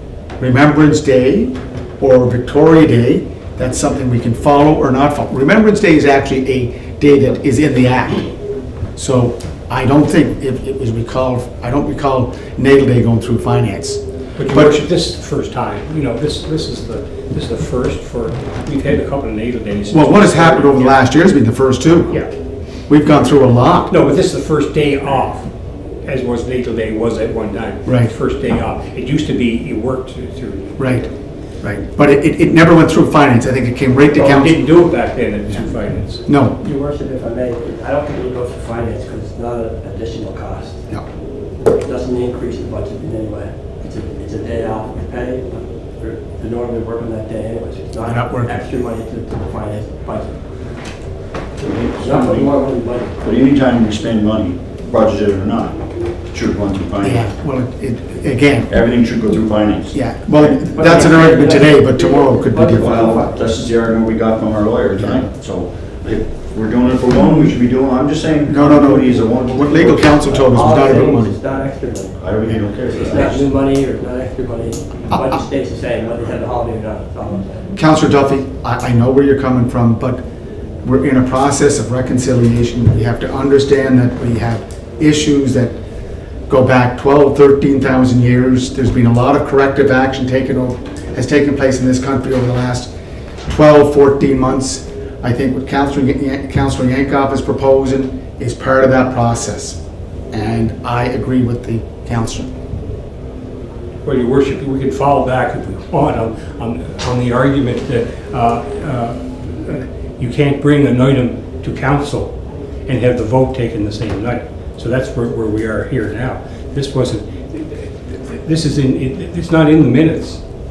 Remembrance Day or Victoria Day, that's something we can follow or not follow. Remembrance Day is actually a day that is in the act. So I don't think if it was recalled, I don't recall Natal Day going through finance. But your worship, this is the first time, you know, this, this is the, this is the first for, we've had a couple of natal days. Well, what has happened over the Yeah. last year has been the first two. Yeah, We've gone through a lot. no, but this is the first day off, as was natal day was at one time. Right. First day off. It used to be you worked through. Right, right. But it, it- it never went through finance. I think it came right to Well, we council. didn't do Oh, it back then at two finance. No, Your worship, if I may, I don't think we go through finance because it's not an additional cost. no. It doesn't increase the budget in any way. It's a, it's a day off we pay, but we're- they're normally working that day anyways. It's They're not working. Extra money to, to the finance budget. Not putting more money in the budget. But anytime we spend money, budgeted or not, should run through finance. Yeah, well, it, again, Everything should go through finance. yeah, well, that's an argument today, but tomorrow could be different. Well, this is uh, the argument we got from our lawyer tonight, so if we're doing it for one, we should be doing, I'm just saying. No, no, no, He's a one. what legal counsel told us was All not I'm about saying is money. It's not extra money. I really don't care. It's not new money or not extra money. The budget stays the same, whether you have a holiday or not, that's all I'm saying. Counselor Duffy, I, I know where you're coming from, but we're in a process of reconciliation. We have to understand that we have issues that go back 12, 13,000 years. There's been a lot of corrective action taken over, has taken place in this country over the last 12, 14 months. I think what Counselor, Yan- Counselor Yankoff is proposing is part of that process. And I agree with the counselor. Well, your worship, we can fall back if we want on, on, on the argument that, uh, uh, you can't bring an item to council and have the vote taken the same night. So that's where, where we are here now. This wasn't, this is in, it- it's not in the minutes.